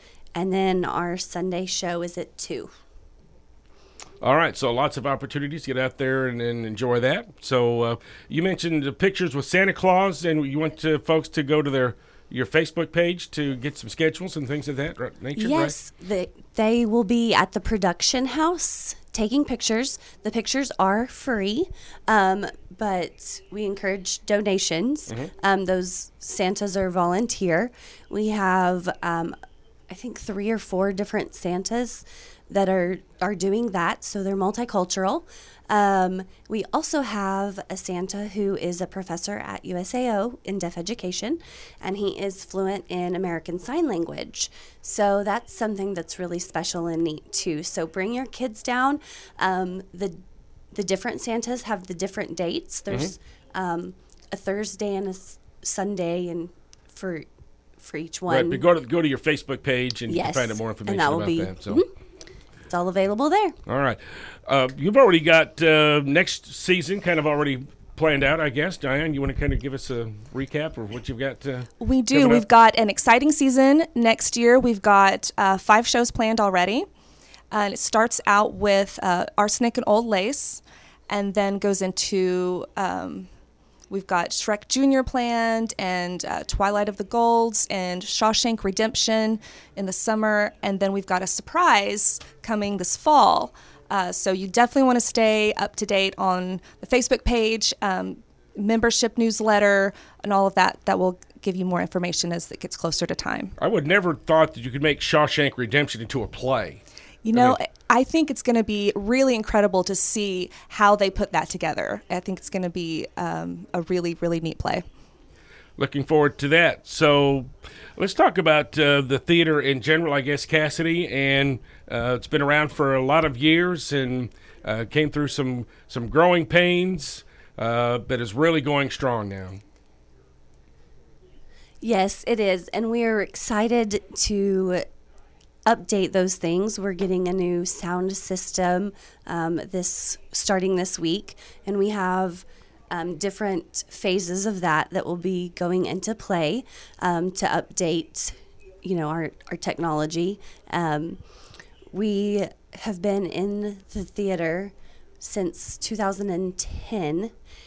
and then our Sunday show is at two. All right, so lots of opportunities to get out there and, and enjoy that. So uh, you mentioned the pictures with Santa Claus, and you want to, folks to go to their your Facebook page to get some schedules and things of that right, nature. Yes, they, they will be at the production house taking pictures. The pictures are free, um, but we encourage donations. Um, those Santas are volunteer. We have um, I think three or four different Santas that are are doing that. So they're multicultural. Um, we also have a Santa who is a professor at USAO in deaf education, and he is fluent in American Sign Language. So that's something that's really special and neat too. So bring your kids down. Um, the the different Santas have the different dates. There's um, a Thursday and a s- Sunday, and for for each one. Right, but go to go to your Facebook page and you can find out more and information that will about be- that. So, mhm. It's all available there. all right, uh, you've already got uh, next season kind of already planned out, I guess. Diane, you want to kind of give us a recap of what you've got? Uh, We do. We've got an exciting season next year. We've got uh, five shows planned already. And it starts out with uh, Arsenic and Old Lace, and then goes into. Um, we've got Shrek Jr. planned, and uh, Twilight of the Golds, and Shawshank Redemption in the summer. And then we've got a surprise coming this fall. Uh, so you definitely want to stay up to date on the Facebook page. Um, membership newsletter and all of that that will give you more information as it gets closer to time. I would never thought that you could make Shawshank Redemption into a play. You know, mean- I think it's going to be really incredible to see how they put that together. I think it's going to be um, a really, really neat play. Looking forward to that. So, let's talk about uh, the theater in general. I guess Kassity, and uh, it's been around for a lot of years and uh, came through some some growing pains, uh, but is really going strong now. Yes, it is. And we are excited to update those things. We're getting a new sound system um, this starting this week, and we have um, different phases of that that will be going into play um, to update, you know, our our technology. Um, we have been in the theater since 2010,